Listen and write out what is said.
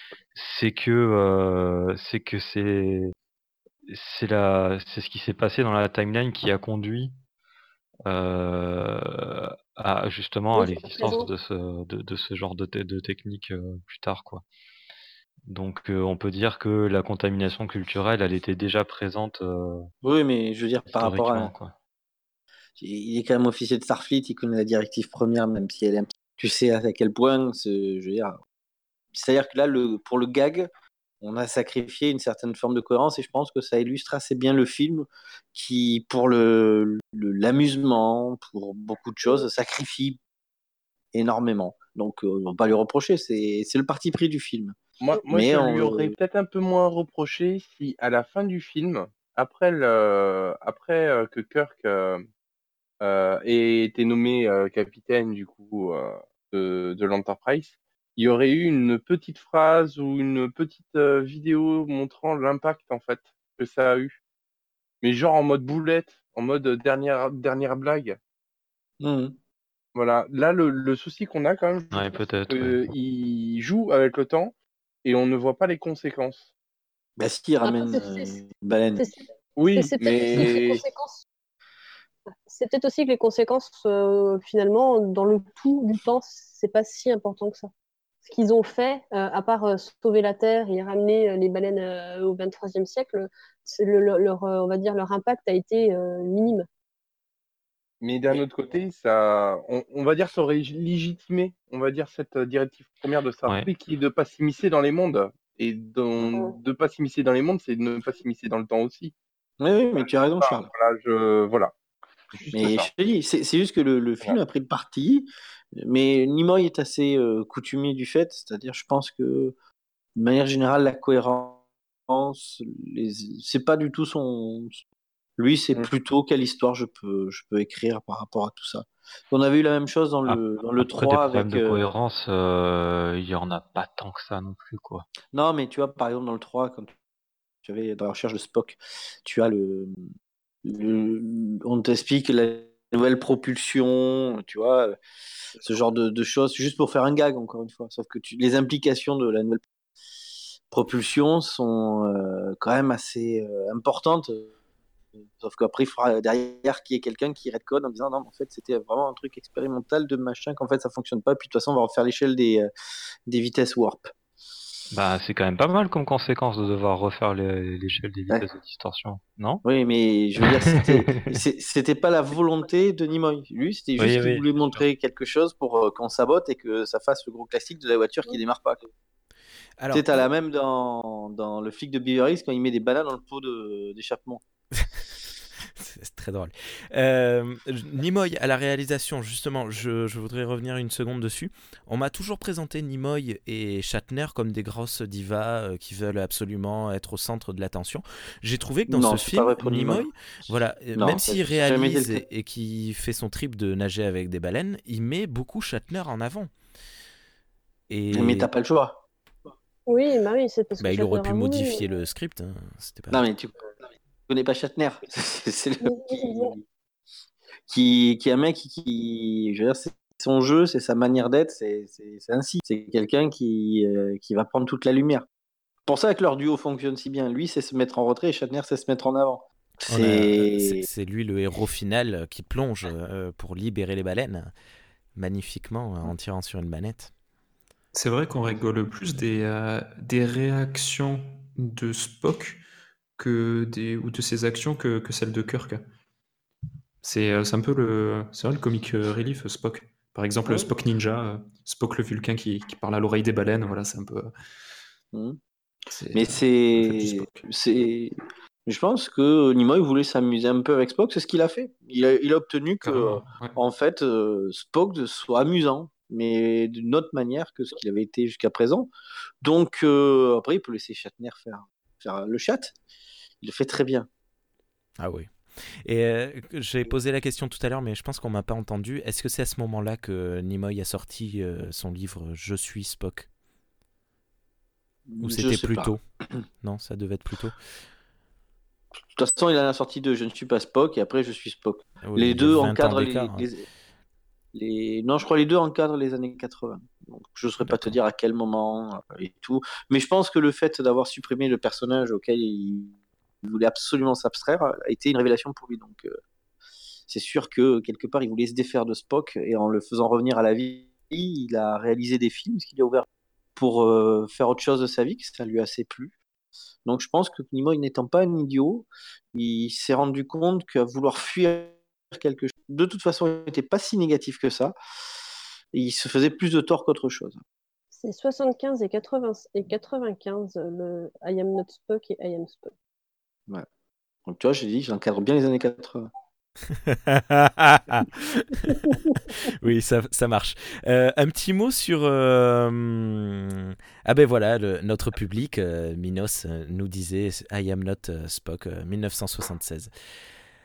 c'est que c'est que c'est c'est la c'est ce qui s'est passé dans la timeline qui a conduit euh, à justement à l'existence de ce de, de ce genre de, de technique euh, plus tard quoi. Donc euh, on peut dire que la contamination culturelle, elle était déjà présente euh, Oui, mais je veux dire, par rapport historiquement à. quoi. Il est quand même officier de Starfleet, il connaît la directive première, même si elle est un petit- Tu sais à quel point, je veux dire. C'est-à-dire que là, le, pour le gag, on a sacrifié une certaine forme de cohérence et je pense que ça illustre assez bien le film qui, pour le le- l'amusement, pour beaucoup de choses, sacrifie énormément. Donc, euh, on va pas lui reprocher, c'est c'est le parti pris du film. Moi, moi Mais je on lui aurais peut-être un peu moins reproché si, à la fin du film, après, le, après euh, que Kirk euh, euh, ait été nommé euh, capitaine du coup euh, de, de l'Enterprise, il y aurait eu une petite phrase ou une petite euh, vidéo montrant l'impact en fait que ça a eu. Mais genre en mode boulette, en mode dernière dernière blague. Mhm. Voilà. Là, le, le souci qu'on a quand même, Ouais, peut-être. ouais. il joue avec le temps et on ne voit pas les conséquences. Bah, il Après, ramène euh, baleine. Oui, c'est- c'est peut-être aussi que les mais conséquences. C'est peut-être aussi que les conséquences, euh, finalement, dans le tout du temps, c'est pas si important que ça. Ce qu'ils ont fait, euh, à part euh, sauver la Terre et ramener euh, les baleines euh, au 23e siècle, c'est le- le- leur, euh, on va dire, leur impact a été euh, minime. Mais d'un autre côté, ça, on, on va dire, ça aurait légitimé, on va dire, cette euh, directive première de Starfleet qui est de pas s'immiscer dans les mondes. Et dans, de pas s'immiscer dans les mondes, c'est de ne pas s'immiscer dans le temps aussi. Oui, oui, mais tu as raison, Charles. Voilà, je, voilà. Mais ça. je te dis, c'est juste que le, le film a pris le parti, mais Nimoy est assez euh, coutumier du fait, c'est-à-dire, je pense que, de manière générale, la cohérence, les... c'est pas du tout son. Lui, c'est Mm. plutôt quelle histoire je peux, je peux écrire par rapport à tout ça. On avait eu la même chose dans le, dans le Après, 3 des avec. problèmes de euh, cohérence, euh, il y en a pas tant que ça non plus, quoi. Non, mais tu vois, par exemple, dans le 3, quand tu avais dans la recherche de Spock, tu as le. le- on t'explique la nouvelle propulsion, tu vois, ce genre de, de choses, juste pour faire un gag, encore une fois. Sauf que tu, les implications de la nouvelle propulsion sont euh, quand même assez euh, importantes. Sauf qu'après, il faudra derrière qu'il y ait quelqu'un qui redcode en disant non, mais en fait, c'était vraiment un truc expérimental de machin, qu'en fait, ça fonctionne pas. Puis de toute façon, on va refaire l'échelle des, euh, des vitesses warp. Bah, c'est quand même pas mal comme conséquence de devoir refaire l'échelle des Ouais. vitesses de distorsion, non? Oui, mais je veux dire, c'était- pas la volonté de Nimoy. Lui, c'était juste Oui, qu'il oui, voulait montrer quelque chose pour euh, qu'on sabote et que ça fasse le gros classique de la voiture qui démarre pas. quoi. Alors, Tu sais, t'as la même dans, dans le flic de Beverly Hills quand il met des bananes dans le pot d'échappement. C'est très drôle. Euh, Nimoy à la réalisation, justement, je, je voudrais revenir une seconde dessus. On m'a toujours présenté Nimoy et Shatner comme des grosses divas euh, qui veulent absolument être au centre de l'attention. J'ai trouvé que dans Non, ce film, Nimoy, Nimoy. voilà, euh, Non, même s'il réalise et, et qu'il fait son trip de nager avec des baleines, il met beaucoup Shatner en avant. Et Mais t'as pas le choix. Oui, bah oui, c'est parce que bah, il aurait pu modifier mais- le script. hein, C'était pas. Non, mais tu connais pas Shatner. C'est le qui, qui est un mec qui, qui- je veux dire, c'est son jeu, c'est sa manière d'être, c'est c'est- c'est ainsi. C'est quelqu'un qui, euh, qui va prendre toute la lumière. Pour ça que leur duo fonctionne si bien. Lui, c'est se mettre en retrait et Shatner, c'est se mettre en avant. A- C'est lui le héros final euh, qui plonge euh, pour libérer les baleines magnifiquement en tirant sur une manette. C'est vrai qu'on rigole plus des, euh, des réactions de Spock que des, ou de ses actions que, que celles de Kirk. C'est euh, c'est un peu le, c'est le comic euh, relief Spock. Par exemple, Ouais. Spock Ninja, euh, Spock le Vulcain qui, qui parle à l'oreille des baleines, voilà, c'est un peu. C'est- Mais c'est, c'est, je pense que Nimoy voulait s'amuser un peu avec Spock, c'est ce qu'il a fait. Il a, il a obtenu que, ouais. en fait, euh, Spock soit amusant, mais d'une autre manière que ce qu'il avait été jusqu'à présent. Donc, euh, après, il peut laisser Shatner faire, faire le chat. Il le fait très bien. Ah oui. Et euh, j'ai posé la question tout à l'heure, mais je pense qu'on m'a pas entendu. Est-ce que c'est à ce moment-là que Nimoy a sorti euh, son livre Je suis Spock Ou c'était plus pas. tôt Non, ça devait être plus tôt. De toute façon, il en a sorti deux. Je ne suis pas Spock et après, je suis Spock. Oui, les deux 20 ans encadrent les, hein. les- les- Non, je crois les deux encadrent les années 80. Donc, je ne saurais pas te dire à quel moment euh, et tout. Mais je pense que le fait d'avoir supprimé le personnage auquel il voulait absolument s'abstraire a été une révélation pour lui. Donc, euh, c'est sûr que quelque part, il voulait se défaire de Spock et en le faisant revenir à la vie, il a réalisé des films, ce qui lui a ouvert pour euh, faire autre chose de sa vie, que ça lui a assez plu. Donc, je pense que Nimoy n'étant pas un idiot, il s'est rendu compte qu'à vouloir fuir quelque chose, de toute façon, il n'était pas si négatif que ça. Et il se faisait plus de tort qu'autre chose. C'est 75 et, 80, et 95, le I am not Spock et I am Spock. Donc, tu vois, j'ai dit, j'encadre bien les années 80. oui, ça, ça marche. Euh, un petit mot sur... euh, Ah ben voilà, le- notre public, euh, Minos, nous disait I am not Spock, euh, 1976.